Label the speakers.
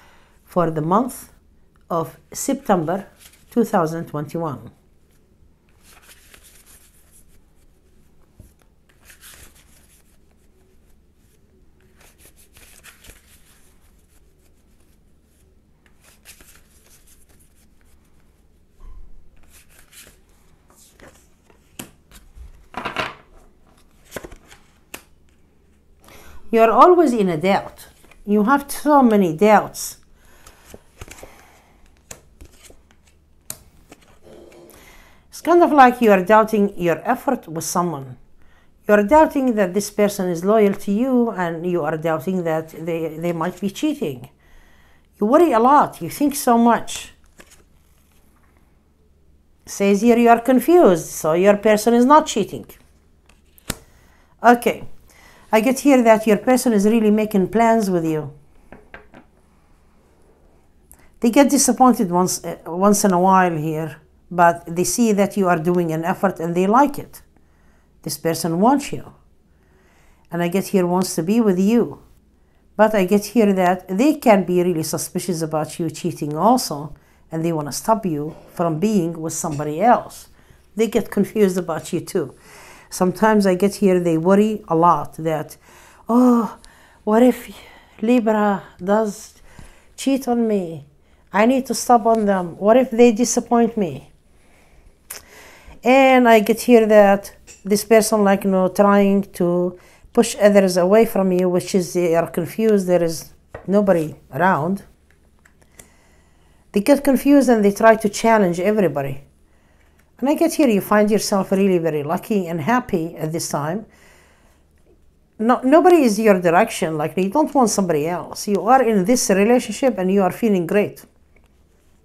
Speaker 1: for the month of September 2021. You're always in a doubt. You have so many doubts. It's kind of like you are doubting your effort with someone. You're doubting that this person is loyal to you, and you are doubting that they, they might be cheating. You worry a lot, you think so much. It Says here you are confused, so your person is not cheating. Okay. I get here that your person is really making plans with you. They get disappointed once, uh, once in a while here, but they see that you are doing an effort and they like it. This person wants you. And I get here wants to be with you. But I get here that they can be really suspicious about you cheating also, and they want to stop you from being with somebody else. They get confused about you too. Sometimes I get here, they worry a lot that, oh, what if Libra does cheat on me? I need to stop on them. What if they disappoint me? And I get here that this person, like, you know, trying to push others away from you, which is they are confused, there is nobody around. They get confused and they try to challenge everybody. And I get here, you find yourself really very lucky and happy at this time. No, nobody is your direction, like you don't want somebody else. You are in this relationship and you are feeling great.